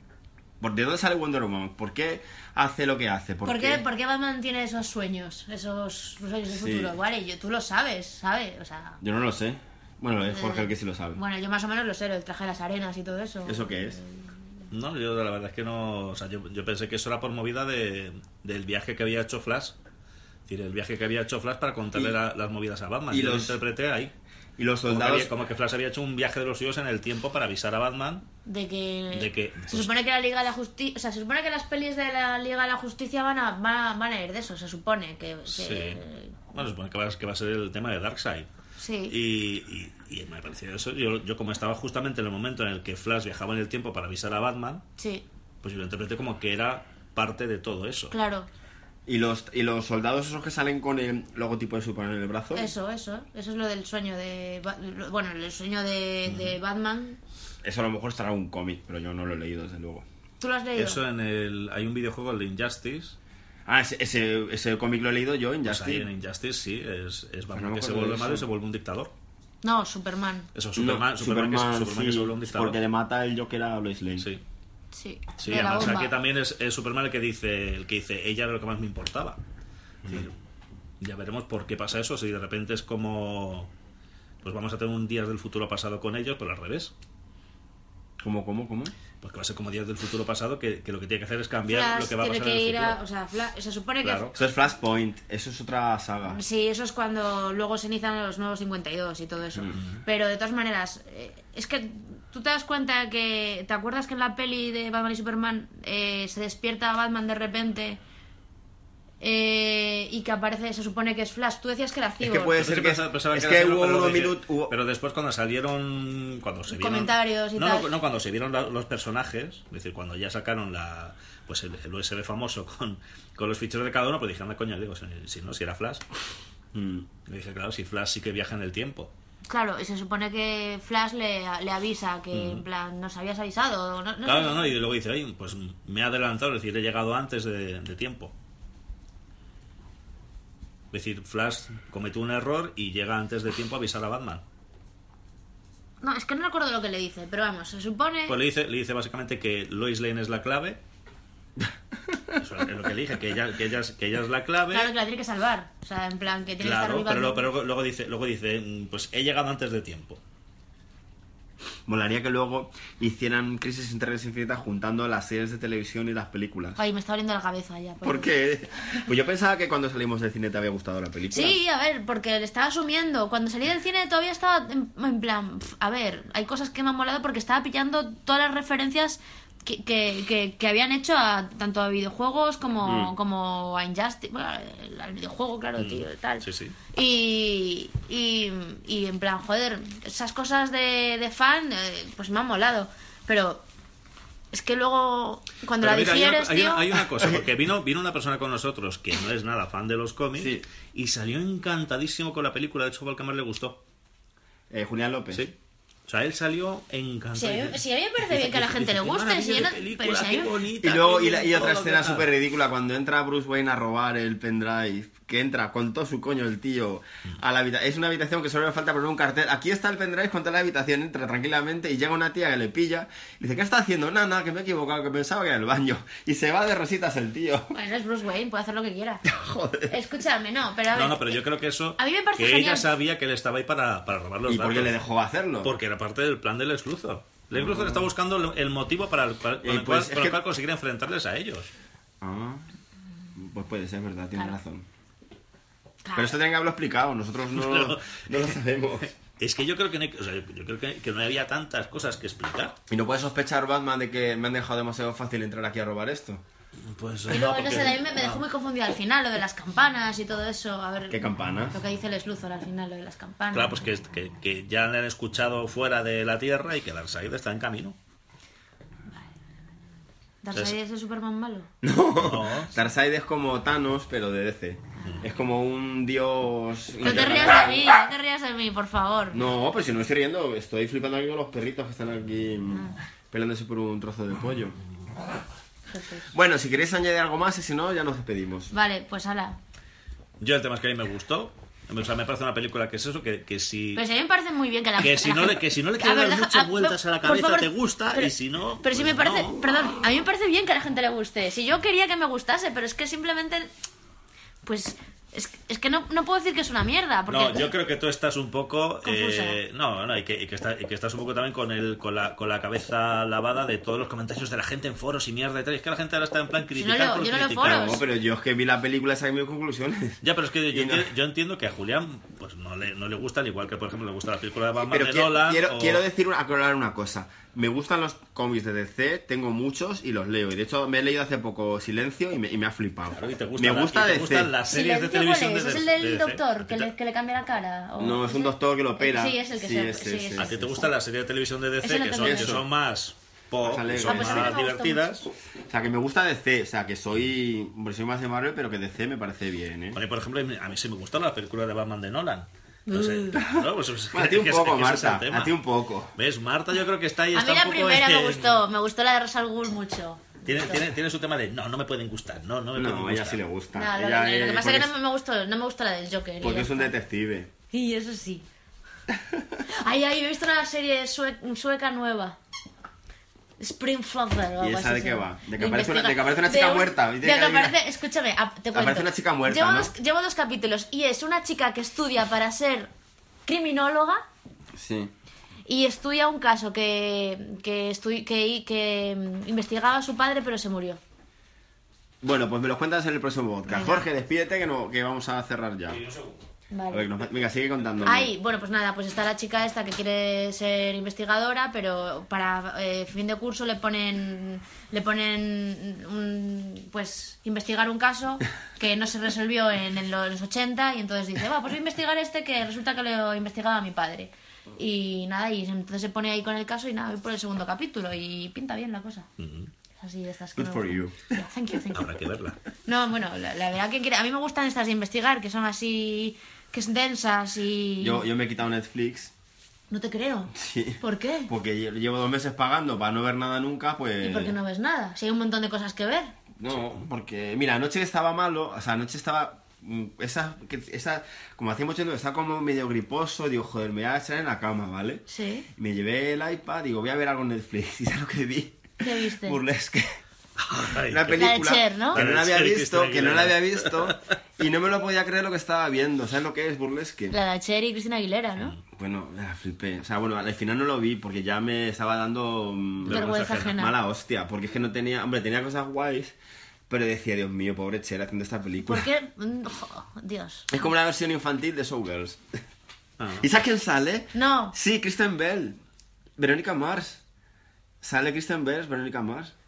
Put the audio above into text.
¿Por de dónde sale Wonder Woman? ¿Por qué hace lo que hace? ¿Por, qué, por qué Batman tiene esos sueños? Esos sueños de Sí. futuro. Vale, yo, tú lo sabes, ¿sabes? O sea. Yo no lo sé. Bueno, es Jorge eh, el que sí lo sabe. Bueno, yo más o menos lo sé, lo del traje de las arenas y todo eso. ¿Eso qué es? No, yo la verdad es que no. O sea, yo, yo pensé que eso era por movida de, del viaje que había hecho Flash. Es decir, el viaje que había hecho Flash para contarle Y- la- las movidas a Batman. y Y yo lo los- interpreté ahí. Y los Como que, soldados. había- como que Flash había hecho un viaje de los suyos en el tiempo para avisar a Batman De que. De que, se pues- supone que la Liga de la Justicia. O sea, se supone que las pelis de la Liga de la Justicia van a, van a, van a ir de eso, se supone. Que, que- Sí. Bueno, supongo que va, que va a ser el tema de Darkseid. Sí. Y, y- y me pareció eso. Yo, yo como estaba justamente en el momento en el que Flash viajaba en el tiempo para avisar a Batman, sí, pues yo lo interpreté como que era parte de todo eso. claro. Y los, y los soldados esos que salen con el logotipo de Superman en el brazo. Eso, eso. Eso es lo del sueño de. Ba- lo- Bueno, el sueño de, de Batman. Eso a lo mejor estará en un cómic, pero yo no lo he leído, desde luego. ¿Tú lo has leído? Eso en el... Hay un videojuego, el de Injustice. Ah, ese, ese, ese cómic lo he leído yo en Pues ahí Justin. en Injustice sí, es, Pues es no Batman me que se acuerdo vuelve de malo y eso. se vuelve un dictador. No, Superman. Eso, Superman, No, Superman, que, Superman, se- Superman que sí, se vuelve un dictador. Porque le mata el Joker a Lois Lane. Sí. Sí. Sí, de la además bomba. aquí también es, es Superman el que dice, el que dice, ella era lo que más me importaba. Es decir, ya veremos por qué pasa eso, si de repente es como pues vamos a tener un días del futuro pasado con ellos, pero al revés. ¿Cómo, cómo, cómo? Pues que va a ser como días del futuro pasado, que, que lo que tiene que hacer es cambiar Flash lo que va a tiene pasar que en ir el a. futuro. O sea, Flash- o sea, supone Claro. Eso es Flashpoint, eso es otra saga. que. Sí, eso es cuando luego se inician los nuevos 52 y todo eso. Pero de todas maneras, eh, es que tú te das cuenta que. ¿Te acuerdas que en la peli de Batman y Superman eh, se despierta Batman de repente eh, y que aparece, se supone que es Flash? Tú decías que era que Cyborg. puede ser Entonces que- pensaba- pensaba es era que solo, hubo pero unos dije- minutos- hubo- Pero después cuando salieron... Cuando se vieron, Comentarios y no, tal. No, no, cuando se vieron la- los personajes, es decir, cuando ya sacaron la pues el, el USB famoso con, con los ficheros de cada uno, pues dije, anda coño, digo, si, si no, si era Flash. Mm. Le dije, claro, si Flash sí que viaja en el tiempo. Claro, y se supone que Flash le, le avisa que, en plan, nos habías avisado. o No, no Claro, sé. no, no, y luego dice, ay, pues me he adelantado, es decir, he llegado antes de, de tiempo. Es decir, Flash cometió un error y llega antes de tiempo a avisar a Batman. No, es que no recuerdo lo que le dice, pero vamos, se supone. Pues le dice, le dice básicamente que Lois Lane es la clave. Eso es lo que le dije, que ella, que ella, es- que ella es la clave. Claro que la tiene que salvar. O sea, en plan, que tiene Claro, que estar arriba. pero, luego- pero luego- luego dice, luego dice, mm, pues he llegado antes de tiempo. Molaría que luego hicieran Crisis en Tierras Infinitas juntando las series de televisión y las películas. Ay, me está oliendo la cabeza ya. ¿Por qué? Pues yo pensaba que cuando salimos del cine te había gustado la película. Sí, a ver, porque le estaba asumiendo. Cuando salí del cine todavía estaba en, en plan, pf, a ver, hay cosas que me han molado porque estaba pillando todas las referencias que, que, que- que habían hecho a, tanto a videojuegos Mm. como, como a Injustice. Bueno, al- al videojuego, claro, tío, y tal. Sí, sí. Y, y, y en plan, joder, esas cosas de, de fan, eh, pues me han molado. Pero es que luego, cuando la Pero mira, hay una- digieres, hay, una, tío. hay una cosa, porque vino, vino una persona con nosotros que no es nada fan de los cómics Sí. y salió encantadísimo con la película. De hecho, fue el que más le gustó. Eh, Julián López. Sí. O sea, él salió Si a, encantado. mí, si a mí me parece bien que a la Dice, gente le dice, "Qué guste, si maravilla yo no- de pero película, si a qué mí- bonita, Y luego, qué y, la- y bien otra todo, escena qué tal". súper ridícula, cuando entra Bruce Wayne a robar el pendrive, que entra con todo su coño el tío a la habitación. Es una habitación que solo le falta poner un cartel. Aquí está el pendrive con toda la habitación, entra tranquilamente y llega una tía que le pilla. Y dice, ¿qué está haciendo? Nada, nada, que me he equivocado, que pensaba que era el baño. Y se va de rositas el tío. Bueno, es Bruce Wayne, puede hacer lo que quiera. Joder. Escúchame, no, pero a ver. No, no, pero yo creo que eso. A mí me parece que ella genial. sabía que él estaba ahí para, para robar los ¿Y por qué datos. le dejó hacerlo? Porque era parte del plan del esluzo. El esluzo está buscando el- el motivo para el cual, con Eh, el pues, cual- es con el que- cual conseguir enfrentarles a ellos. Ah, pues puede ser, verdad, tienes Claro. razón. Claro. Pero esto tienen que haberlo explicado, nosotros no, No. no lo sabemos. Es que yo creo que no, hay- o sea, yo yo creo que, que no había tantas cosas que explicar. ¿Y no puede sospechar Batman de que me han dejado demasiado fácil entrar aquí a robar esto? Pues, Y luego, no sé, a mí me, me dejó muy confundida al final, lo de las campanas y todo eso. A ver. ¿Qué campana? Lo que dice el Sluthor al final, lo de las campanas. Claro, pues que, que- que ya le han escuchado fuera de la Tierra y que Darkseid está en camino. Darkseid es el Superman malo. No. Darkseid es como Thanos, pero de DC. Es como un dios... No te rías de mí, no te rías de mí, por favor. No, pues si no estoy riendo, estoy flipando aquí con los perritos que están aquí mm, Ah. peleándose por un trozo de pollo. Jesús. Bueno, si queréis añadir algo más y si no, ya nos despedimos. Vale, pues ala. Yo el tema es que a mí me gustó. O sea, me parece una película que es eso, que, que si... Pero si a mí me parece muy bien que la Que si la no le- gente- que si no le A quieres ver, dar deja- muchas ah, vueltas no, a la por cabeza, te gusta, y si no, Pero si pues me parece. no. Perdón, a mí me parece bien que a la gente le guste. Si yo quería que me gustase, pero es que simplemente. Pues. Es, es que no, no puedo decir que es una mierda. Porque No, yo creo que tú estás un poco... Confusa. eh, no, no, y que, y que está- y que estás un poco también con, el, con, la, con la cabeza lavada de todos los comentarios de la gente en foros y mierda y tal. Y es que la gente ahora está en plan criticar leo- por yo no leo criticar. foros. No, pero yo es que vi la película y saqué mis conclusiones. Ya, pero es que yo, Y no- enti- yo entiendo que a Julián pues no le, no le gustan, igual que, por ejemplo, le gusta la película de Batman Pero de quiero, Nolan. quiero- o- quiero decir, una- aclarar una cosa. Me gustan los cómics de DC, tengo muchos y los leo. Y de hecho, me he leído hace poco Silencio y me, y me ha flipado. Claro, y te gusta me la- gusta y te DC. gustan las series de Silencio, ¿cuál televisión es? de ¿Es el DC. del doctor que ¿A ti le, que le cambia la cara? ¿O No, es un ese? doctor que lo opera. Sí, es el que Sí, se... ese, sí, ese. te- ¿A ti te gustan las series de televisión de Ese DC no que te son, lo que digo. son más pop, Más que alegres. son Ah, pues ese me más gustó divertidas? O sea, que me gusta DC. O sea, que soy. hombre, soy más de Marvel, pero que DC me parece bien, ¿eh? Vale, por ejemplo, a mí sí me gustaron las películas de Batman de Nolan. Uh. Entonces, claro, pues, es Bueno, a ti un que- poco, que ese es el Marta, tema. a ti un poco. ¿Ves? Marta yo creo que está ahí. A mí está un la poco primera en- me gustó, me gustó la de Rosa al Ghul mucho. Tiene, Mucho. tiene, tiene su tema de no, no me pueden gustar, no, no me pueden No, a gustar. ella sí le gusta. No, lo, Ella lo- lo que es- pasa es que porque no me gustó, no me gustó la del Joker. y porque ya es un está. detective. Y eso sí. Ay, ay, he visto una serie sue- sueca nueva. Spring Fluffer o ¿Y algo esa así de se qué llama. va? ¿De que Lo aparece una- investiga- de que aparece una chica un- muerta? Y De tiene que que adivinar. aparece, escúchame, ap- te cuento. Aparece una chica muerta, Llevo, ¿no? dos, llevo dos capítulos y es una chica que estudia para ser criminóloga Sí. y estudia un caso que, que, estu- que, que mm, investigaba a su padre pero se murió. Bueno, pues me los cuentas en el próximo podcast. Jorge, despídete que, no, que vamos a cerrar ya. A Vale. ver, que nos- venga, sigue contando. Ahí, bueno, pues nada, pues está la chica esta que quiere ser investigadora, pero para eh, fin de curso le ponen le ponen un, pues investigar un caso que no se resolvió en, en los 80 y entonces dice, va, pues voy a investigar este que resulta que lo investigaba mi padre. Y nada, y entonces se pone ahí con el caso y nada, voy por el segundo capítulo y pinta bien la cosa. Así de estas que Good me for gustan. you. Yeah, thank you, thank you. Habrá que verla. No, bueno, la, la verdad que quiere- a mí me gustan estas de investigar, que son así, que son densas y... Yo, yo me he quitado Netflix. No te creo. Sí. ¿Por qué? Porque lle- llevo dos meses pagando para no ver nada nunca, pues... ¿Y por qué no ves nada? Si hay un montón de cosas que ver. No, porque, mira, anoche estaba malo, o sea, anoche estaba... mm, Esa, que- esa, como hacía mucho tiempo, estaba como medio griposo, digo, joder, me voy a echar en la cama, ¿vale? Sí. Y Me llevé el iPad, digo, voy a ver algo en Netflix, y ¿sabes lo que vi? ¿Qué viste? Burlesque. Ay, Una qué- película Cher, ¿no? que no la La de había Cher, visto, Cristina que no la Aguilera. había visto, y no me lo podía creer lo que estaba viendo, ¿sabes lo que es Burlesque? La de Cher y Cristina Aguilera, ¿no? Bueno, la flipé. O sea, bueno, al final no lo vi porque ya me estaba dando mm, Vergüenza Vergüenza ajena. ajena. mala hostia. Porque es que no tenía. Hombre, tenía cosas guays, pero decía, Dios mío, pobre Cher haciendo esta película. ¿Por qué? Mm, jo, Dios. Es como la versión infantil de Showgirls. Ah. ¿Y sabes quién sale? No. Sí, Kristen Bell. Verónica Mars. Sale Kristen Bell, Verónica Mars.